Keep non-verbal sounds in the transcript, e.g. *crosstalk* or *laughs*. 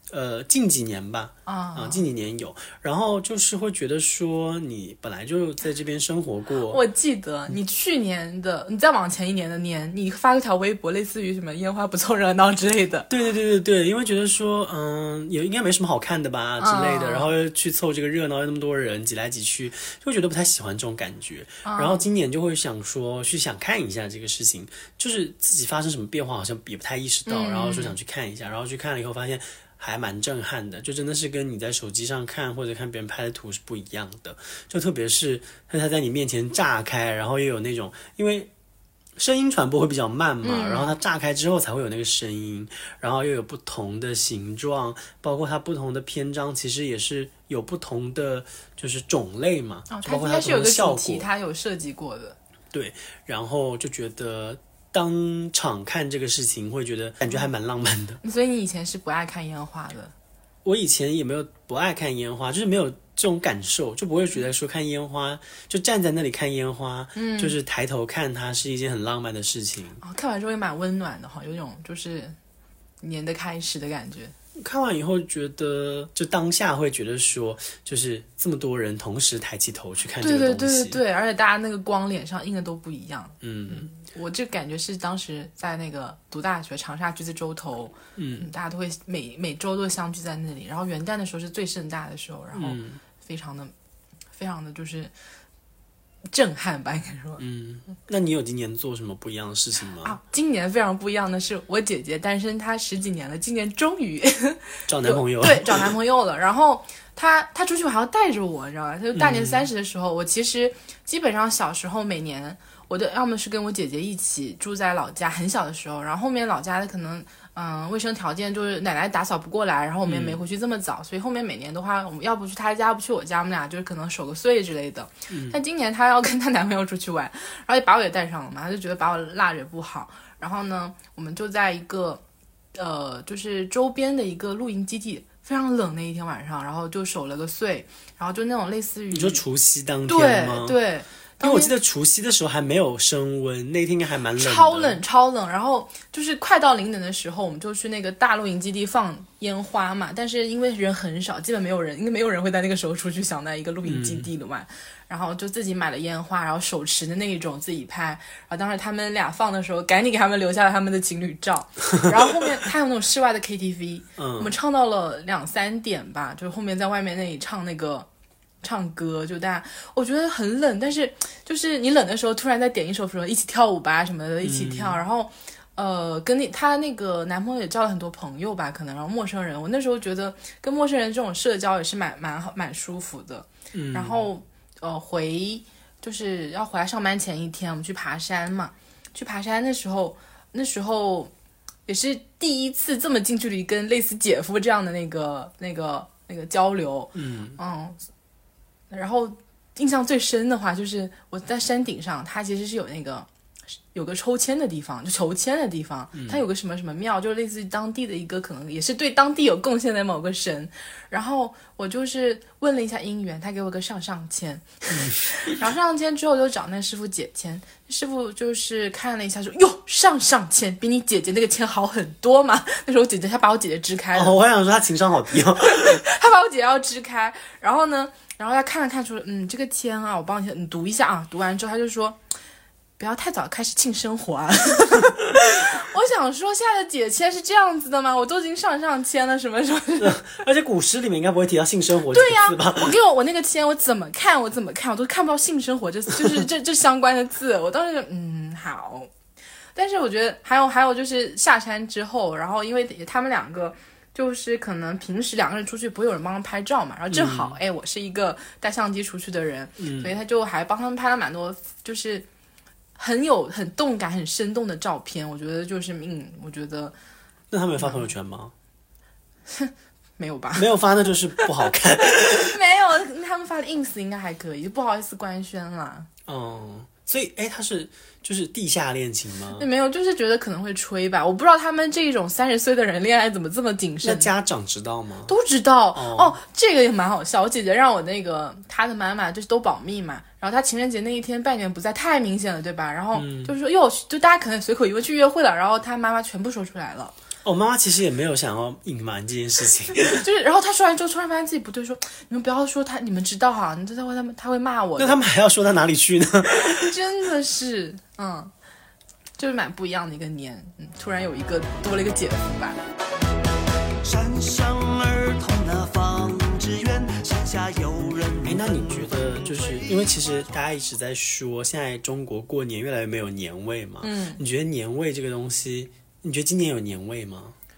呃，近几年吧，啊啊，近几年有，然后就是会觉得说，你本来就在这边生活过，我记得你去年的，你再往前一年的年，你发了条微博，类似于什么烟花不凑热闹之类的。对对对对对，因为觉得说，嗯，也应该没什么好看的吧之类的，嗯然后又去凑这个热闹，又那么多人挤来挤去，就会觉得不太喜欢这种感觉。然后今年就会想说，去想看一下这个事情，就是自己发生什么变化，好像也不太意识到，然后说想去看一下，然后去看了以后发现。还蛮震撼的，就真的是跟你在手机上看或者看别人拍的图是不一样的。就特别是它在你面前炸开，然后又有那种，因为声音传播会比较慢嘛，然后它炸开之后才会有那个声音，然后又有不同的形状，包括它不同的篇章，其实也是有不同的就是种类嘛，包括它有个效果主题，。它有设计过的。对然后就觉得当场看这个事情，会觉得感觉还蛮浪漫的。*laughs* 所以你以前是不爱看烟花的。我以前也没有不爱看烟花，就是没有这种感受，就不会觉得说看烟花就站在那里看烟花，嗯，就是抬头看它是一件很浪漫的事情。哦，看完之后也蛮温暖的哈，有种就是年的开始的感觉。看完以后觉得，就当下会觉得说，就是这么多人同时抬起头去看这对对个东西，对对对，而且大家那个光脸上印的都不一样。嗯，我这感觉是当时在那个读大学长沙橘子洲头，嗯，大家都会每每周都会相聚在那里，然后元旦的时候是最盛大的时候，然后嗯非常的、非常的就是震撼吧，应该说。嗯那你有今年做什么不一样的事情吗？啊，今年非常不一样的是，我姐姐单身她十几年了，今年终于 *laughs* 找男朋友？对，找男朋友了。然后她她出去还要带着我，你知道吧？她就大嗯年三十的时候，我其实基本上小时候每年我的要么是跟我姐姐一起住在老家，很小的时候，然后后面老家的可能嗯卫生条件就是奶奶打扫不过来，然后我们也嗯没回去这么早，所以后面每年的话，我们要不去她家，要不去我家，我们俩就是可能守个岁之类的。嗯但今年她要跟她男朋友出去玩，然后也把我也带上了嘛，她就觉得把我落着不好。然后呢，我们就在一个呃，就是周边的一个露营基地，非常冷那一天晚上，然后就守了个岁，然后就那种类似于你说除夕当对天吗？，对，因为我记得除夕的时候还没有升温，那天应该还蛮冷，超冷超冷，然后就是快到零点的时候，我们就去那个大露营基地放烟花嘛。但是因为人很少，基本没有人，应该没有人会在那个时候出去想在一个露营基地的玩。然后就自己买了烟花，然后手持的那一种自己拍。然后当时他们俩放的时候，赶紧给他们留下了他们的情侣照。*laughs* 然后后面他有那种室外的 KTV，嗯我们唱到了两三点吧，就是后面在外面那里唱那个。唱歌就大家，我觉得很冷，但是就是你冷的时候，突然再点一首什么一起跳舞吧什么的，一起跳，然后呃，跟你她那个男朋友也交了很多朋友吧，可能然后陌生人，我那时候觉得跟陌生人这种社交也是蛮蛮好蛮舒服的。嗯。然后呃回就是要回来上班前一天，我们去爬山嘛，去爬山的时候，那时候也是第一次这么近距离跟类似姐夫这样的那个那个那个交流，嗯。嗯，然后印象最深的话就是我在山顶上，它其实是有那个有个抽签的地方，就求签的地方，它有个什么什么庙，就类似于当地的一个可能也是对当地有贡献的某个神。然后我就是问了一下姻缘，他给我个上上签，然后上上签之后就找那师傅解签，师傅就是看了一下说哟上上签比你姐姐那个签好很多嘛。那时候我姐姐她把我姐姐支开了，哦，我还想说他情商好低哦，*laughs* 他把我姐姐要支开，然后呢，然后他看了看说，嗯，这个签啊，我帮你你读一下啊。读完之后，他就说，不要太早开始庆生活啊。*laughs* 我想说，现在的解签是这样子的吗？我都已经上上签了，什么什么。*laughs* 而且古诗里面应该不会提到性生活这个字吧？我给我我那个签，我怎么看我怎么看，我都看不到性生活这就是这这相关的字。我当时就嗯好，但是我觉得还有还有就是下山之后，然后因为他们两个。就是可能平时两个人出去不会有人帮他们拍照嘛，然后正好哎、我是一个带相机出去的人，所以他就还帮他们拍了蛮多，就是很有很动感、很生动的照片，我觉得就是命，我觉得那他们有发朋友圈吗？*laughs* 没有吧？没有发，那就是不好看。*laughs* 没有，他们发的 ins 应该还可以，就不好意思官宣了。嗯，所以哎，他是就是地下恋情吗？没有，就是觉得可能会吹吧。我不知道他们这种三十岁的人恋爱怎么这么谨慎那慎。家长知道吗？都知道哦哦这个也蛮好笑。我姐姐让我那个她的妈妈就是都保密嘛，然后她情人节那一天拜年不在，太明显了，对吧？然后嗯就是说哟，就大家可能随口一问去约会了，然后她妈妈全部说出来了，哦，妈妈其实也没有想要隐瞒这件事情。*laughs* 就是然后她说完之后，突然发现自己不对，说你们不要说她，你们知道哈，你知道会他们他会骂我的，那他们还要说到哪里去呢？*laughs* 真的是嗯，就是蛮不一样的一个年，嗯，突然有一个多了一个姐夫吧。山上儿童的放纸鸢，山下有人。哎，那你觉得就是因为其实大家一直在说，现在中国过年越来越没有年味嘛？嗯，你觉得年味这个东西，你觉得今年有年味吗？